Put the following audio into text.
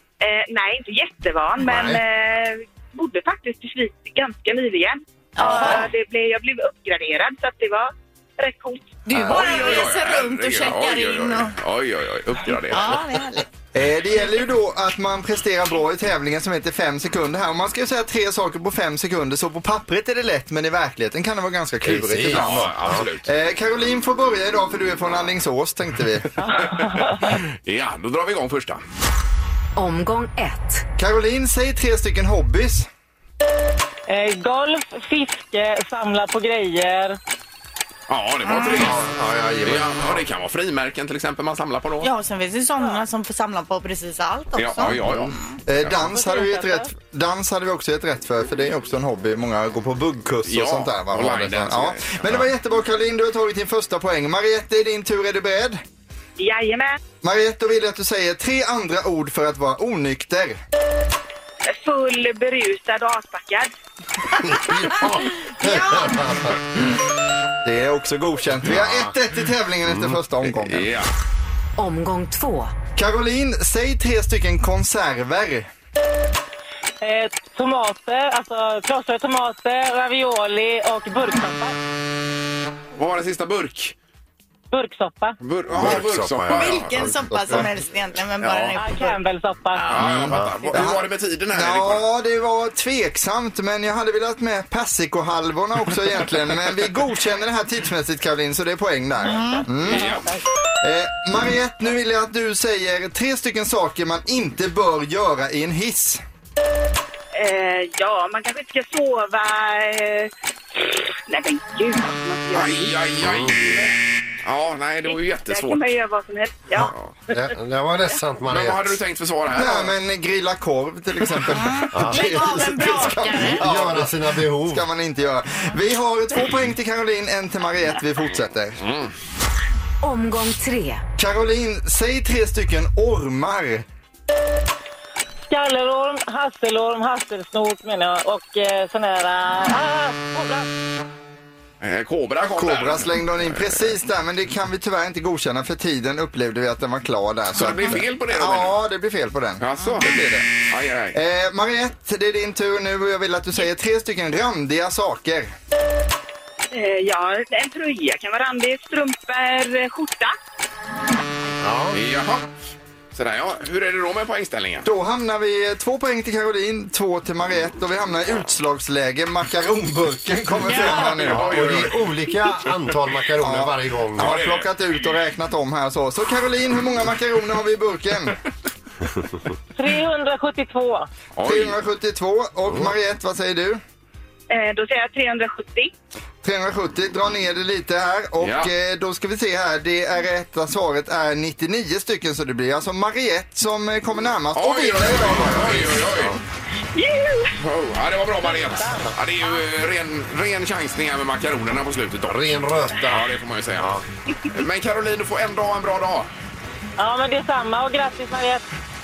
nej, inte jättevan, men eh, bodde faktiskt i Schweiz ganska nyligen. Ja. Det blev, jag blev uppgraderad, så att det var rätt coolt. Du bara reser runt och checkar oj, oj, in och... Oj, oj, oj, uppgraderat. Ja, det är härligt. Eh, Det gäller ju då att man presterar bra i tävlingen som heter 5 sekunder här. Om man ska säga tre saker på 5 sekunder så på pappret är det lätt men i verkligheten kan det vara ganska klurigt Precis. ibland. Ja, absolut. Eh, Caroline får börja idag för du är från Alingsås tänkte vi. Ja, då drar vi igång första. Omgång ett. Caroline, säg tre stycken hobbys. Eh, golf, fiske, samla på grejer. Ja, det var tre. Ja, ja, jajamän. Ja, ja, det kan vara frimärken till exempel man samlar på då. Ja, och sen finns det sådana som får samla på precis allt också. ja, ja. ja, ja. Eh, dans, hade vi ett rätt, dans hade vi också ett rätt för, för det är också en hobby. Många går på buggkurs och Ja, sånt där. va? och line Ja. dance och grejer. Men det var jättebra Caroline, du har tagit din första poäng. Mariette, det är din tur. Är du beredd? Jajamän. Mariette, då vill jag att du säger tre andra ord för att vara onykter. Full, berusad och aspackad. Det är också godkänt. Vi har 1-1 i tävlingen efter Mm. första omgången. Ja. Omgång två. Caroline, säg tre stycken konserver. Eh, tomater, alltså krossade tomater, ravioli och burksoppa. Vad var det sista? Burk? Burksoppa. Bur ja, burksoppa. ja. Vilken soppa som helst egentligen, men bara den Ja, är på burk. Campbellsoppa. Ja, jag fattar. Vad- Hur var det med tiden här? Erik? Mm. Ja, det var tveksamt, men jag hade velat med persikohalvorna också egentligen. Men vi godkänner det här tidsmässigt Caroline, så det är poäng där. Mm. Ja. Eh, Mariette, nu vill jag att du säger tre stycken saker man inte bör göra i en hiss. Eh, ja, man kanske inte ska sova... Eh, nej, men gud. vad ska man ska göra? Aj, aj, aj. Mm. Ja, nej, det var ju Där jättesvårt. kan man göra vad som helst. Ja. Det, det var ledsamt, Men vad hade du Mariette. tänkt för svar Ja, här? men grilla korv till exempel. Lägg av en brakare. Göra sina behov. ska man inte göra. Vi har två poäng till Caroline, en till Mariette. Vi fortsätter. Omgång tre. Caroline, säg tre stycken ormar. Skallerorm, hasselorm, hasselsnok menar jag. Och eh, sån här... eh, Ah, kolla. Eh, Kobra kom Kobra där. slängde hon in precis där, men det kan vi tyvärr inte godkänna för tiden upplevde vi att den var klar där. Så det att- blir fel på det då, menar Ja, det blir fel på den. Jaså? Det blir det. Aj, aj, aj. Eh, Mariette, det är din tur nu och jag vill att du säger tre stycken randiga saker. Eh, ja, en tröja kan vara randig, strumpor, eh, skjorta. Jaha. Sådär ja. Hur är det då med poängställningen? Eh. Då hamnar vi eh, två poäng till Caroline, två till Mariette och vi hamnar i utslagsläge. Makaronburken kommer fram här nu. Ja, och det är olika antal makaroner varje gång. Jag har plockat ut och räknat om här så. Så Caroline, hur många makaroner har vi i burken? 372. Oj. 372. Och Mariette, vad säger du? Eh, då säger jag 370. 370, dra ner det lite här och Ja. eh, då ska vi se här, det är rätta svaret är 99 stycken så det blir alltså Mariette som eh, kommer närmast och Oj, oj, vinner idag. oj, oj, oj. Oh, ja, det var bra Mariette. Ja, det är ju eh, ren, ren chansning här med makaronerna på slutet. Då. Ren Ja, röta. det får man ju säga. Men Caroline, du får en dag en bra dag. Ja, men det är samma. Och grattis Mariette.